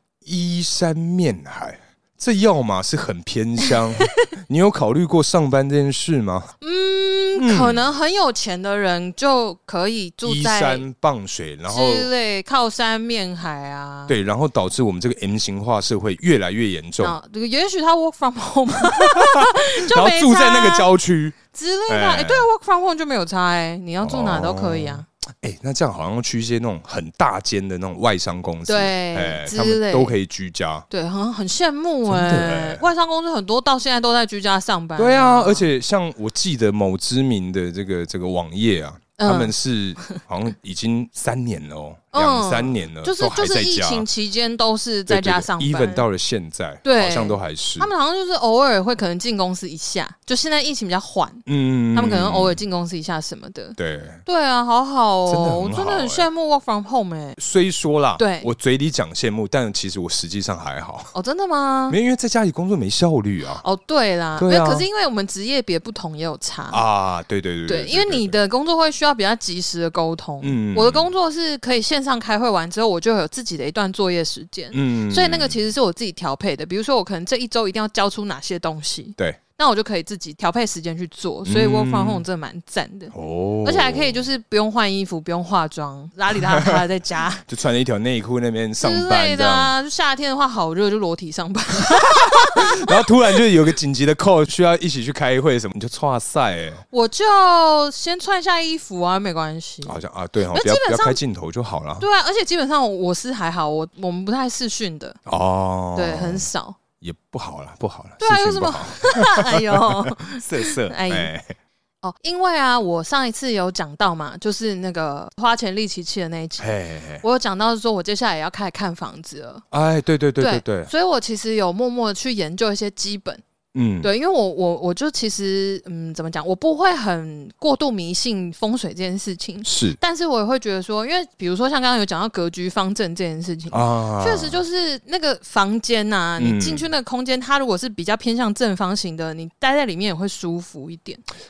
依山面海，这要么是很偏 乡。你有考虑过上班这件事吗？嗯，可能很有钱的人就可以住依在山傍水，然后之类靠山面海啊。对，然后导致我们这个 M 型化社会越来越严重，啊，这个也许他 work from home，就啊 然后没住在那差个郊区。之类的啊。哎哎，对啊，work from home 就没有差哎，你要住哪都可以啊。哎、哎、那这样好像去一些那种很大间的那种外商公司，对哎之他们类都可以居家。对，很很羡慕哎、真的欸外商公司很多到现在都在居家上班。对啊，而且像我记得某知名的这个这个网页啊，嗯他们是好像已经三年了、哦，嗯两三年了，就是都就还是在疫家，情期间都是在家上班。 e v e n 到了现在，对好像都还是他们好像就是偶尔会可能进公司一下，就现在疫情比较缓，嗯他们可能偶尔进公司一下什么的。对。对啊，好好真的哦，很我真的好很欸羡慕 work from home 哎、虽说啦，对我嘴里讲羡慕，但其实我实际上还 好，哦，真的吗没？有因为在家里工作没效率啊哦，对啦，对啊没有可是因为我们职业别不同也有差。啊，对对对哦对，因为你对的工作会需要比较及时的沟通。嗯我的工作是可以线上开会完之后，我就有自己的一段作业时间。嗯所以那个其实是我自己调配的。比如说，我可能这一周一定要交出哪些东西，对嗯那我就可以自己调配时间去做。所以 work from home 真的蛮赞的。哦，而且还可以，就是不用换衣服，不用化妆，邋里邋遢的在家就穿着一条内裤那边之 上班类这的样，啊。就夏天的话，好热，就裸体上班。 然后突然就有个紧急的 call 需要一起去开会什么，你就哇塞、欸，我就先穿一下衣服啊，没关系。好像啊对哦，那不要基本不要上开镜头就好了对啊，而且基本上我是还好，我我们不太视讯的，哦，对，很少。 也不好了，不好了，对啊事情有什么不好哎呦，色色 哎哎、哦，因为啊，我上一次有讲到嘛，就是那个花钱利奇器的那一集，哎我有讲到说我接下来也要开始看房子了。哎，对对对对对，所以我其实有默默的去研究一些基本，嗯，对，因为我我我就其实嗯，怎么讲，我不会很过度迷信风水这件事情，是但是我也会觉得说，因为比如说像刚刚有讲到格局方正这件事情，啊，确实就是那个房间呐、嗯你进去那个空间，它如果是比较偏向正方形的，你待在里面也会舒服一点